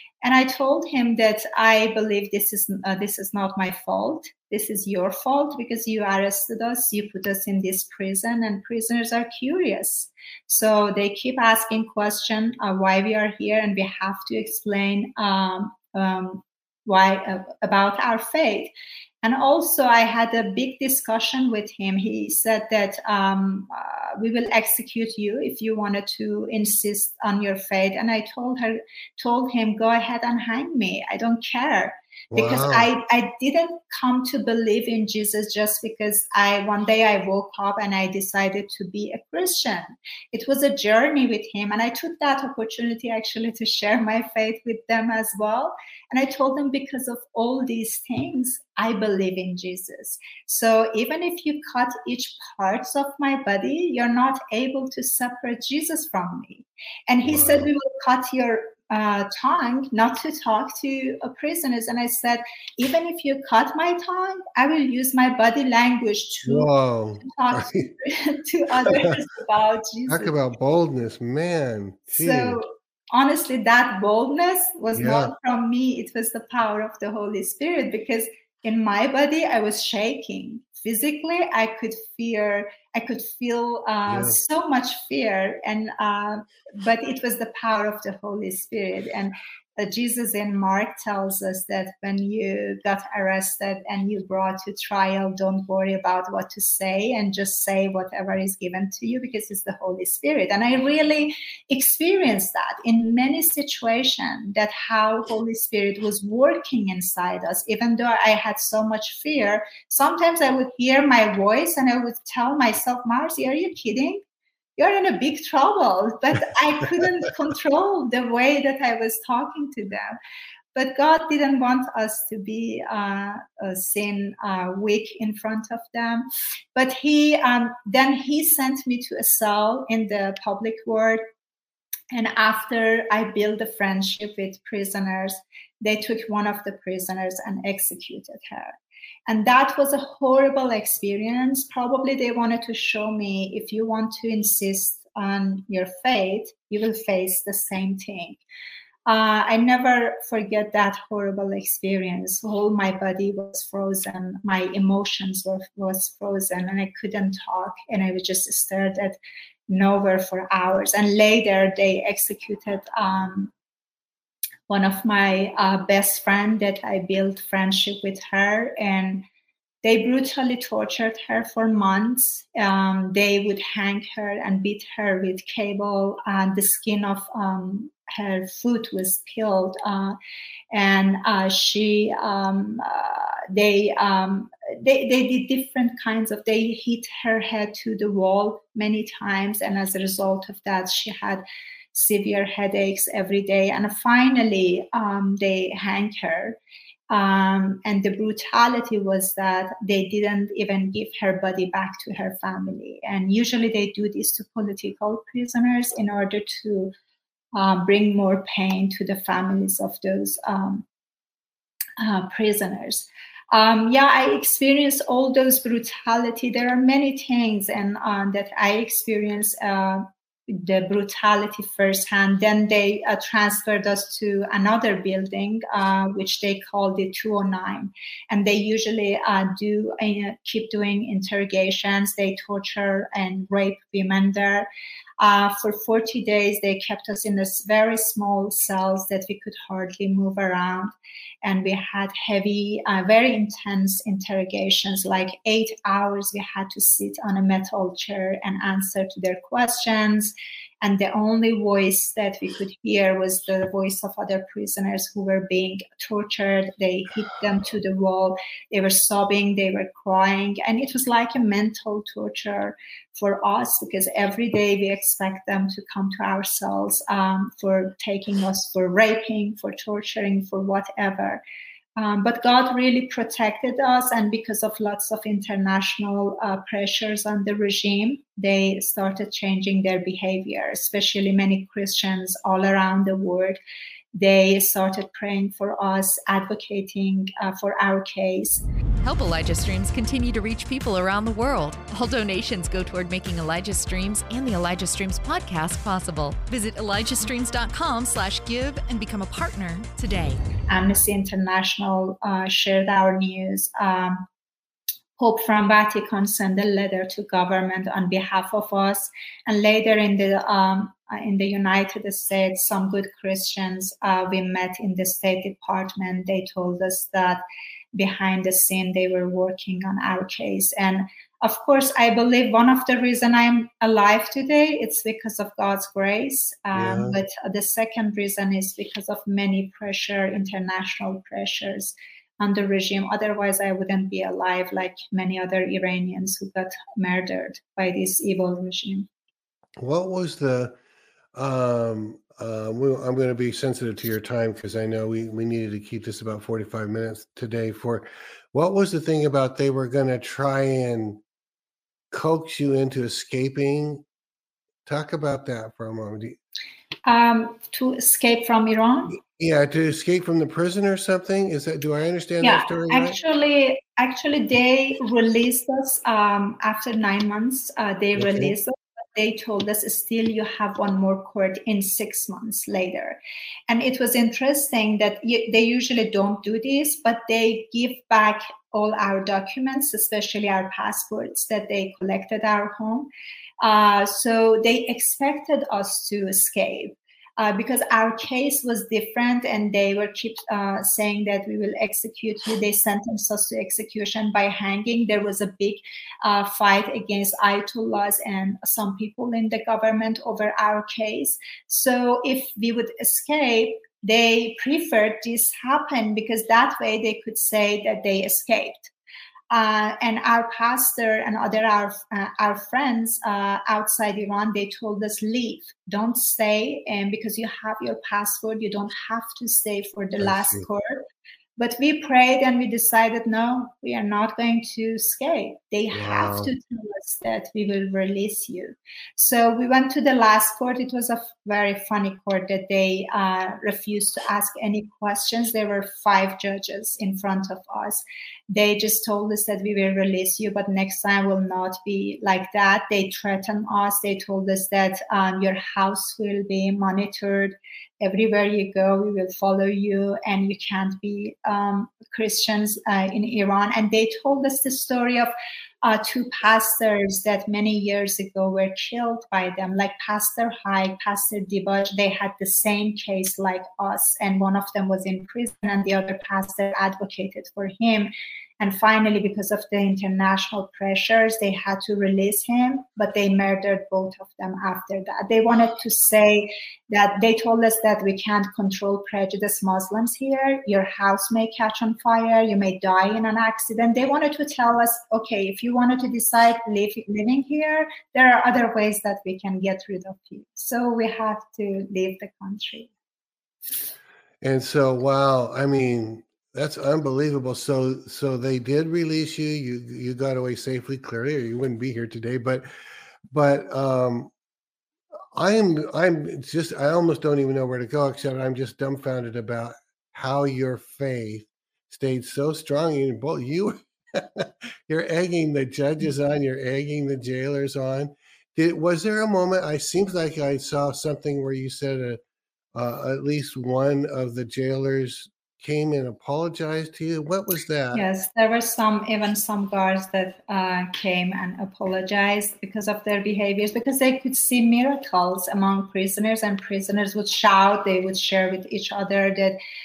and i told him that i believe this is uh, this is not my fault this is your fault because you arrested us you put us in this prison and prisoners are curious so they keep asking question uh, why we are here and we have to explain um, um, why uh, about our faith and also, I had a big discussion with him. He said that um, uh, we will execute you if you wanted to insist on your faith. And I told her, told him, go ahead and hang me. I don't care because wow. I, I didn't come to believe in Jesus just because I one day I woke up and I decided to be a Christian. It was a journey with him, and I took that opportunity actually to share my faith with them as well. And I told them because of all these things, I believe in Jesus. So even if you cut each parts of my body, you're not able to separate Jesus from me. And he wow. said, We will cut your uh, tongue not to talk to uh, prisoners. And I said, even if you cut my tongue, I will use my body language to, to talk to, to, others about Jesus. Talk about boldness, man. So honestly, that boldness was yeah. not from me. It was the power of the Holy Spirit because in my body, I was shaking physically i could fear i could feel uh, yeah. so much fear and uh, but it was the power of the holy spirit and uh, Jesus in Mark tells us that when you got arrested and you brought to trial, don't worry about what to say and just say whatever is given to you because it's the Holy Spirit. And I really experienced that in many situations that how Holy Spirit was working inside us, even though I had so much fear. Sometimes I would hear my voice and I would tell myself, Marzi, are you kidding? You're in a big trouble. But I couldn't control the way that I was talking to them. But God didn't want us to be uh, seen uh, weak in front of them. But He um, then He sent me to a cell in the public ward. And after I built a friendship with prisoners, they took one of the prisoners and executed her. And that was a horrible experience. Probably they wanted to show me if you want to insist on your faith, you will face the same thing. Uh, I never forget that horrible experience. All my body was frozen, my emotions were was frozen, and I couldn't talk, and I was just stared at nowhere for hours. And later, they executed um, one of my uh, best friend that I built friendship with her and they brutally tortured her for months. Um, they would hang her and beat her with cable, and the skin of um, her foot was peeled, uh, and uh, she, um, uh, they, um, they, they did different kinds of. They hit her head to the wall many times, and as a result of that, she had severe headaches every day. And finally, um, they hanged her. Um, and the brutality was that they didn't even give her body back to her family. And usually they do this to political prisoners in order to uh, bring more pain to the families of those um, uh, prisoners. Um, yeah, I experienced all those brutality. There are many things and uh, that I experienced uh, the brutality firsthand. Then they uh, transferred us to another building, uh, which they called the 209. And they usually uh, do uh, keep doing interrogations. They torture and rape women there. Uh, for 40 days, they kept us in this very small cells that we could hardly move around. And we had heavy, uh, very intense interrogations, like eight hours. We had to sit on a metal chair and answer to their questions and the only voice that we could hear was the voice of other prisoners who were being tortured. They hit them to the wall. They were sobbing. They were crying. And it was like a mental torture for us because every day we expect them to come to our cells um, for taking us for raping for torturing for whatever um, but God really protected us, and because of lots of international uh, pressures on the regime, they started changing their behavior, especially many Christians all around the world they started praying for us, advocating uh, for our case. Help Elijah Streams continue to reach people around the world. All donations go toward making Elijah Streams and the Elijah Streams podcast possible. Visit ElijahStreams.com slash give and become a partner today. Amnesty International uh, shared our news. Um, Pope from Vatican sent a letter to government on behalf of us, and later in the um, uh, in the United States, some good Christians uh, we met in the State Department. They told us that behind the scene they were working on our case, and of course, I believe one of the reason I'm alive today it's because of God's grace. Um, yeah. But the second reason is because of many pressure, international pressures on the regime. Otherwise, I wouldn't be alive like many other Iranians who got murdered by this evil regime. What was the um, uh, I'm going to be sensitive to your time because I know we, we needed to keep this about 45 minutes today. For what was the thing about they were going to try and coax you into escaping? Talk about that for a moment. Um, to escape from Iran? Yeah, to escape from the prison or something. Is that? Do I understand yeah, that story? Actually, right? actually, they released us um, after nine months. Uh, they okay. released us they told us still you have one more court in six months later. And it was interesting that they usually don't do this, but they give back all our documents, especially our passports that they collected our home. Uh, so they expected us to escape uh, because our case was different and they were keep uh, saying that we will execute you. They sentenced us to execution by hanging. There was a big uh, fight against Ayatollahs and some people in the government over our case. So if we would escape, they preferred this happen because that way they could say that they escaped. Uh, and our pastor and other our, uh, our friends uh, outside Iran, they told us leave, don't stay, and because you have your passport, you don't have to stay for the last court. But we prayed and we decided, no, we are not going to escape. They wow. have to tell us that we will release you. So we went to the last court. It was a very funny court that they uh, refused to ask any questions. There were five judges in front of us. They just told us that we will release you, but next time will not be like that. They threatened us. They told us that um, your house will be monitored everywhere you go we will follow you and you can't be um, christians uh, in iran and they told us the story of uh, two pastors that many years ago were killed by them, like Pastor Haik, Pastor Dibaj. They had the same case like us, and one of them was in prison, and the other pastor advocated for him. And finally, because of the international pressures, they had to release him, but they murdered both of them after that. They wanted to say that they told us that we can't control prejudiced Muslims here. Your house may catch on fire, you may die in an accident. They wanted to tell us, okay, if you wanted to decide live, living here, there are other ways that we can get rid of you. So we have to leave the country. And so, wow, I mean, That's unbelievable. So so they did release you. You you got away safely, clearly, or you wouldn't be here today. But but um I am I'm just I almost don't even know where to go except I'm just dumbfounded about how your faith stayed so strong in both you you're egging the judges on, you're egging the jailers on. Did was there a moment I seems like I saw something where you said a, uh, at least one of the jailers came and apologized to you? What was that? Yes, there were some, even some guards that uh, came and apologized because of their behaviors, because they could see miracles among prisoners, and prisoners would shout, they would share with each other that